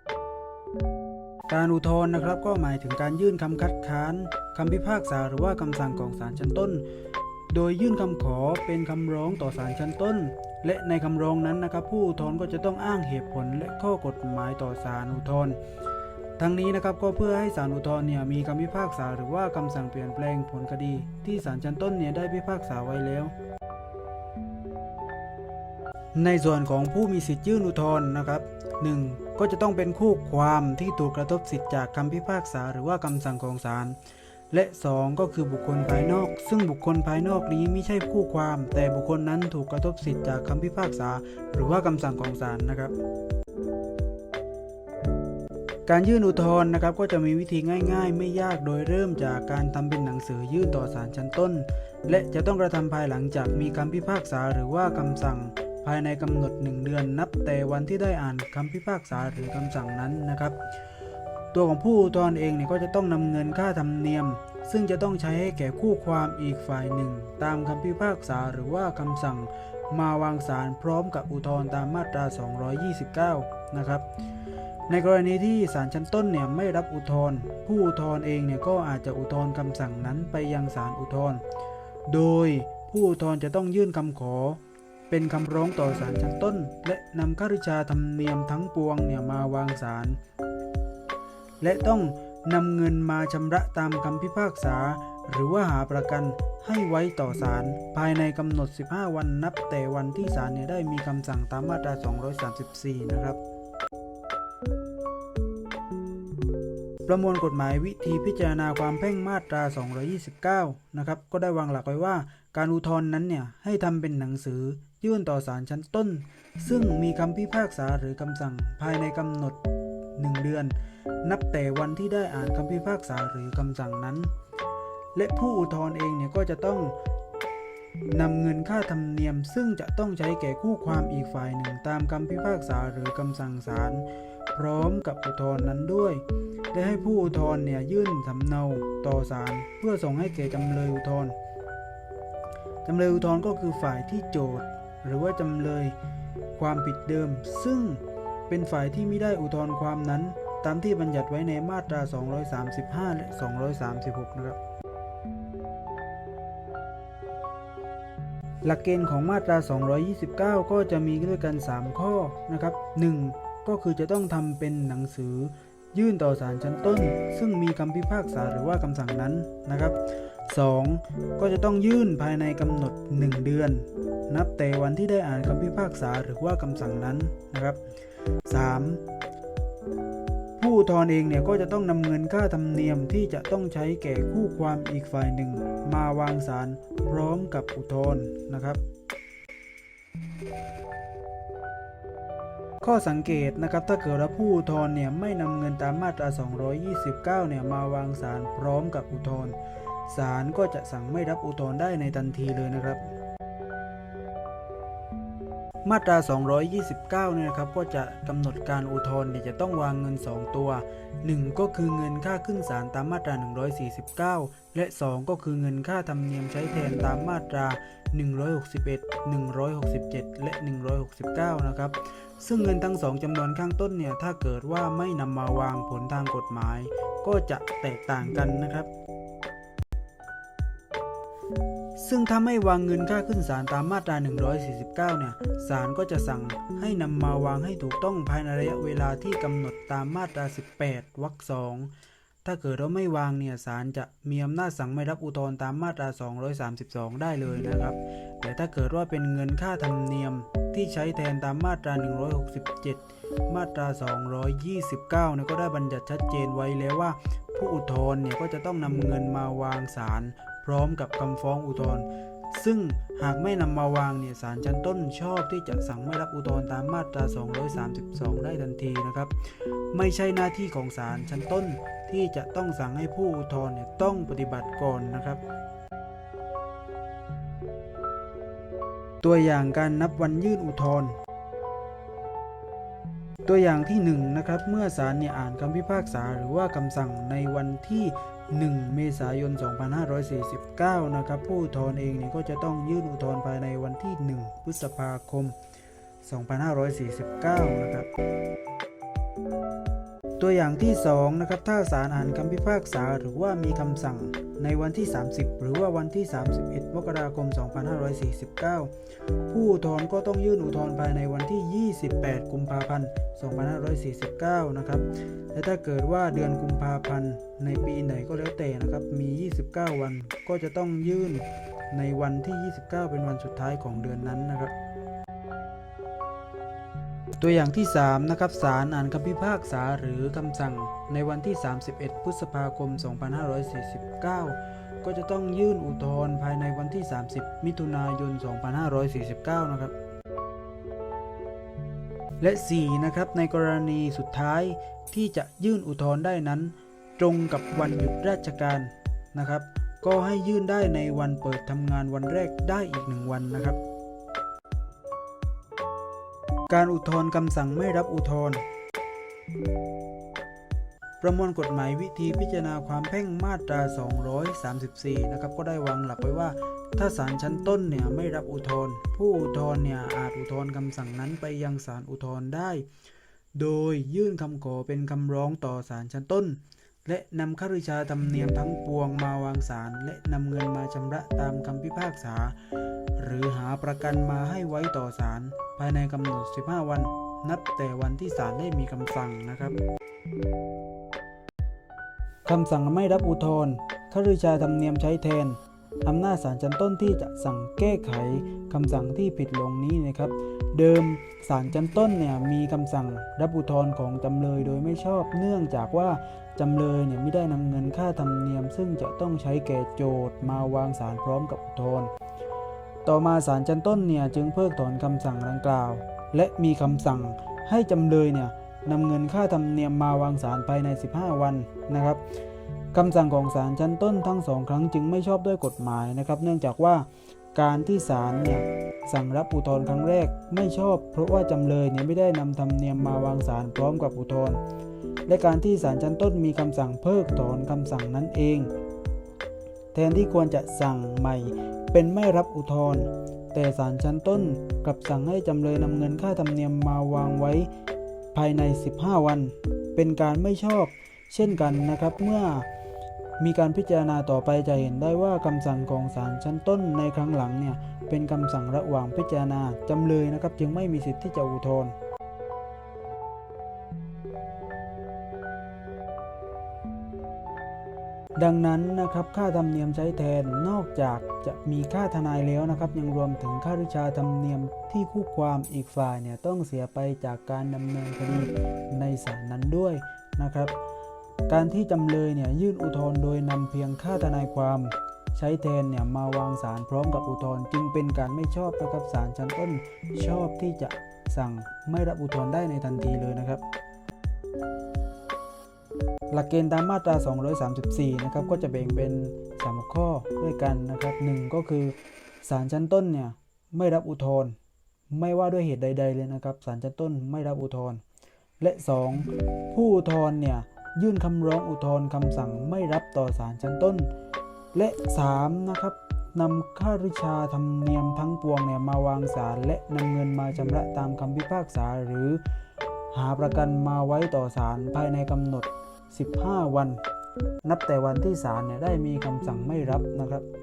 การอุทธรณ์นะครับก็หมายถึงการยื่นคำคัดค้านคำพิพากษาหรือว่าคำสั่งของศาลชั้นต้น โดยยื่นคำขอเป็นคำร้องต่อศาลชั้นต้น และในคำร้องนั้นนะครับผู้อุทธรณ์ก็จะต้องอ้างเหตุผลและข้อกฎหมายต่อศาลอุทธรณ์ทั้งนี้นะครับก็เพื่อให้ศาลอุทธรณ์เนี่ยมีคำพิพากษาหรือว่าคำสั่งเปลี่ยนแปลงผลคดี ที่ศาลชั้นต้นเนี่ยได้พิพากษาไว้แล้ว ในส่วนของผู้มีสิทธิ์ยื่นอุทธรณ์นะครับ 1. ก็จะต้องเป็นคู่ความที่ถูกกระทบสิทธิ์จากคำพิพากษาหรือว่าคำสั่งของศาลและ 2 ก็คือบุคคลภายนอก ซึ่งบุคคลภายนอกนี้ไม่ใช่คู่ความ แต่บุคคลนั้นถูกกระทบสิทธิ์จากคำพิพากษา หรือว่าคำสั่งของศาลนะครับ การยื่นอุทธรณ์นะครับก็จะมีวิธีง่าย ๆ ไม่ยากโดยเริ่มจากการทำเป็นหนังสือยื่นต่อศาลชั้นต้น และจะต้องกระทำภายหลังจากมีคำพิพากษาหรือว่าคำสั่ง ภายในกำหนด 1 เดือนนับแต่วันที่ได้อ่านคำพิพากษาหรือคำสั่งนั้นนะครับ ตัวของผู้อุทธรณ์เองเนี่ยก็จะต้องนำเงินค่าธรรมเนียม ซึ่งจะต้องใช้ให้แก่คู่ความอีกฝ่ายหนึ่ง ตามคำพิพากษาหรือว่าคำสั่งมาวางศาลพร้อมกับอุทธรณ์ตามมาตรา 229 นะครับ ในกรณีที่ศาลชั้นต้นเนี่ยไม่รับอุทธรณ์ผู้อุทธรณ์เองเนี่ยก็อาจจะอุทธรณ์คำสั่งนั้นไปยังศาลอุทธรณ์โดยผู้อุทธรณ์จะต้องยื่นคำขอ เป็นคำร้องต่อศาลชั้นต้น และนำค่าริชาธรรมเนียมทั้งปวงเนี่ยมาวางศาลและต้องนำเงินมาชำระตามคำพิพากษา หรือว่าหาประกันให้ไว้ต่อศาลภายในกำหนด 15 วันนับแต่วันที่ศาลเนี่ยได้มีคำสั่งตามมาตรา 234 นะครับ ประมวลกฎหมายวิธีพิจารณาความแพ่งมาตรา 229 นะครับ ก็ได้วางหลักไว้ว่า การอุทธรณ์นั้นเนี่ยให้ทำเป็นหนังสือ ยื่นต่อศาลชั้นต้น ซึ่งมีคำพิพากษาหรือคำสั่งภายในกำหนด 1 เดือน นับแต่วันที่ได้อ่านคำพิพากษาหรือคำสั่งนั้น และผู้อุทธรณ์เองเนี่ยก็จะต้องนำเงินค่าธรรมเนียม ซึ่งจะต้องใช้แก่คู่ความอีกฝ่ายหนึ่ง ตามคำพิพากษาหรือคำสั่งศาลพร้อมกับอุทธรณ์นั้นด้วยและให้ผู้อุทธรณ์เนี่ยยื่นสำเนาต่อศาลเพื่อส่งให้แก่จำเลยอุทธรณ์จำเลยอุทธรณ์ก็คือฝ่ายที่โจทย์ หรือว่าจำเลยความผิดเดิม ซึ่งเป็นฝ่ายที่ไม่ได้อุทธรณ์ความนั้น ตามที่บัญญัติไว้ในมาตรา 235 และ 236 นะครับ หลักเกณฑ์ของมาตรา 229 ก็จะมีด้วยกัน 3 ข้อนะครับ 1. ก็คือจะต้องทำเป็นหนังสือยื่นต่อศาลชั้นต้น ซึ่งมีคำพิพากษาหรือว่าคำสั่งนั้นนะครับ 2. ก็จะต้องยื่นภายในกำหนด 1 เดือน นับแต่วันที่ได้อ่านคำพิพากษาหรือว่าคำสั่งนั้นนะครับ 3. ผู้ทธรณ์เองเนี่ยก็จะต้องนำเงินค่าธรรมเนียมที่จะต้องใช้แก่คู่ความอีกฝ่ายหนึ่ง มาวางศาลพร้อมกับอุทธรณ์นะครับ ข้อสังเกตนะครับถ้าเกิดว่าผู้อุทธรณ์เนี่ยไม่นำเงินตามมาตรา 229 เนี่ยมาวางศาลพร้อมกับอุทธรณ์ ศาลก็จะสั่งไม่รับอุทธรณ์ได้ในทันทีเลยนะครับ มาตรา 229 เนี่ยนะครับก็จะกำหนดการอุทธรณ์เนี่ยจะต้องวางเงิน 2 ตัว 1 ก็คือเงินค่าขึ้นศาลตามมาตรา 149 และ 2 ก็คือเงินค่าธรรมเนียมใช้แทนตามมาตรา 161 167 และ 169 นะครับซึ่งเงินทั้งสองจำนวนข้างต้นเนี่ยถ้าเกิดว่าไม่นำมาวางผลทางกฎหมาย ก็จะแตกต่างกันนะครับ ซึ่งถ้าไม่วางเงินค่าขึ้นศาลตามมาตรา 149 เนี่ย ศาลก็จะสั่งให้นำมาวางให้ถูกต้องภายในระยะเวลาที่กำหนดตามมาตรา 18 วรรคสองถ้าเกิดเราไม่วางเนี่ยศาลจะมีอำนาจสั่งไม่รับอุทธรณ์ตามมาตรา 232 ได้เลยนะครับ แต่ถ้าเกิดว่าเป็นเงินค่าธรรมเนียมที่ใช้แทนตามมาตรา 167 มาตรา 229เนี่ยก็ได้บัญญัติชัดเจนไว้แล้วว่า ผู้อุทธรณ์เนี่ยก็จะต้องนำเงินมาวางศาล พร้อมกับคำฟ้องอุทธรณ์ซึ่งหากไม่นำมาวางเนี่ยศาลชั้นต้นชอบที่จะสั่งไม่รับอุทธรณ์ตามมาตรา 232 ได้ทันทีนะครับ ไม่ใช่หน้าที่ของศาลชั้นต้นที่จะต้องสั่งให้ผู้อุทธรณ์เนี่ยต้องปฏิบัติก่อนนะครับ ตัวอย่างการนับวันยื่นอุทธรณ์ตัวอย่างที่1นงนะครับเมื่อศาลเนี่ยอ่านคำพิพากษาหรือว่าคำสั่งในวันที่ 1 เมษายน 2549 นะครับ ผู้อุทธรณ์เองเนี่ยก็จะต้องยื่นอุทธรณ์ภายในวันที่ 1 พฤษภาคม 2549 นะครับ ตัวอย่างที่2นะครับถ้าศาลอ่านคำพิพากษาหรือว่ามีคำสั่งในวันที่ 30 หรือว่าวันที่ 31 มกราคม 2549 ผู้อุทธรณ์ก็ต้องยื่นอุทธรณ์ภายในวันที่ 28 กุมภาพันธ์ 2549 นะครับ และถ้าเกิดว่าเดือนกุมภาพันธ์ในปีไหนก็แล้วแต่นะครับ มี 29 วันก็จะต้องยื่นในวันที่ 29 เป็นวันสุดท้ายของเดือนนั้นนะครับ ตัวอย่างที่3นะครับศาลอ่านคำพิพากษาหรือคำสั่งในวันที่ 31 พฤษภาคม 2549 ก็จะต้องยื่นอุทธรณ์ภายในวันที่ 30 มิถุนายน 2549 นะครับ และ 4 นะครับ ในกรณีสุดท้ายที่จะยื่นอุทธรณ์ได้นั้น ตรงกับวันหยุดราชการนะครับ ก็ให้ยื่นได้ในวันเปิดทำงานวันแรกได้อีกหนึ่งวันนะครับ การอุทธรณ์คำสั่งไม่รับอุทธรณ์ประมวลกฎหมายวิธีพิจารณาความแพ่งมาตรา 234 นะครับ ก็ได้วางหลักไว้ว่า ถ้าศาลชั้นต้นเนี่ยไม่รับอุทธรณ์ผู้อุทธรณ์เนี่ยอาจอุทธรณ์คำสั่งนั้นไปยังศาลอุทธรณ์ได้ โดยยื่นคำขอเป็นคำร้องต่อศาลชั้นต้น และนำข้าราชการธรรมเนียมทั้งปวงมาวางศาลและนำเงินมาชำระตามคำพิพากษา หรือหาประกันมาให้ไว้ต่อศาลภายในกำหนด 15 วัน นับแต่วันที่ศาลได้มีคำสั่งนะครับคำสั่งไม่รับอุทธรณ์ข้าราชการธรรมเนียมใช้แทนอำนาจศาลชั้นต้นที่จะสั่งแก้ไขคำสั่งที่ผิดลงนี้นะครับ เดิมศาลชั้นต้นเนี่ยมีคำสั่งรับอุทธรณ์ของจำเลยโดยไม่ชอบ เนื่องจากว่าจำเลยเนี่ยไม่ได้นำเงินค่าธรรมเนียม ซึ่งจะต้องใช้แก่โจทย์มาวางศาลพร้อมกับอุทธรณ์ ต่อมาศาลชั้นต้นเนี่ยจึงเพิกถอนคำสั่งดังกล่าว และมีคำสั่งให้จำเลยเนี่ยนำเงินค่าธรรมเนียมมาวางศาลภายใน 15 วันนะครับคำสั่งของศาลชั้นต้นทั้งสองครั้งจึงไม่ชอบด้วยกฎหมายนะครับ เนื่องจากว่าการที่ศาลเนี่ยสั่งรับอุทธรณ์ครั้งแรกไม่ชอบ เพราะว่าจำเลยเนี่ยไม่ได้นำธรรมเนียมมาวางศาลพร้อมกับอุทธรณ์และการที่ศาลชั้นต้นมีคำสั่งเพิกถอนคำสั่งนั้นเอง แทนที่ควรจะสั่งใหม่ เป็นไม่รับอุทธรณ์แต่ศาลชั้นต้นกลับสั่งให้จำเลยนำเงินค่าธรรมเนียมมาวางไว้ภายใน 15 วัน เป็นการไม่ชอบเช่นกันนะครับเมื่อมีการพิจารณาต่อไปจะเห็นได้ว่าคำสั่งของศาลชั้นต้นในครั้งหลังเนี่ยเป็นคำสั่งระหว่างพิจารณาจำเลยนะครับ จึงไม่มีสิทธิ์ที่จะอุทธรณ์ ดังนั้นนะครับค่าธรรมเนียมใช้แทนนอกจากจะมีค่าทนายแล้วนะครับ ยังรวมถึงค่าริชาธรรมเนียมที่คู่ความอีกฝ่ายเนี่ยต้องเสียไปจากการดำเนินคดีในศาลนั้นด้วยนะครับ การที่จำเลยเนี่ยยื่นอุทธรณ์โดยนำเพียงค่าทนายความใช้แทนเนี่ยมาวางศาลพร้อมกับอุทธรณ์จึงเป็นการไม่ชอบนะครับศาลชั้นต้นชอบที่จะสั่งไม่รับอุทธรณ์ได้ในทันทีเลยนะครับ หลักเกณฑ์ตามมาตรา 234 นะครับ ก็จะแบ่งเป็น3ข้อด้วยกันนะครับ1ก็คือศาลชั้นต้นเนี่ยไม่รับอุทธรณ์ไม่ว่าด้วยเหตุใด ๆ เลยนะครับศาลชั้นต้นไม่รับอุทธรณ์และ 2 ผู้อุทธรณ์เนี่ยยื่นคำร้องอุทธรณ์คำสั่งไม่รับต่อศาลชั้นต้น และ 3 นะครับนำค่าริชาธรรมเนียมทั้งปวงเนี่ยมาวางศาลและนำเงินมาชำระตามคำพิพากษาหรือ หาประกันมาไว้ต่อศาลภายในกำหนด 15 วัน นับแต่วันที่ศาลเนี่ยได้มีคำสั่งไม่รับนะครับ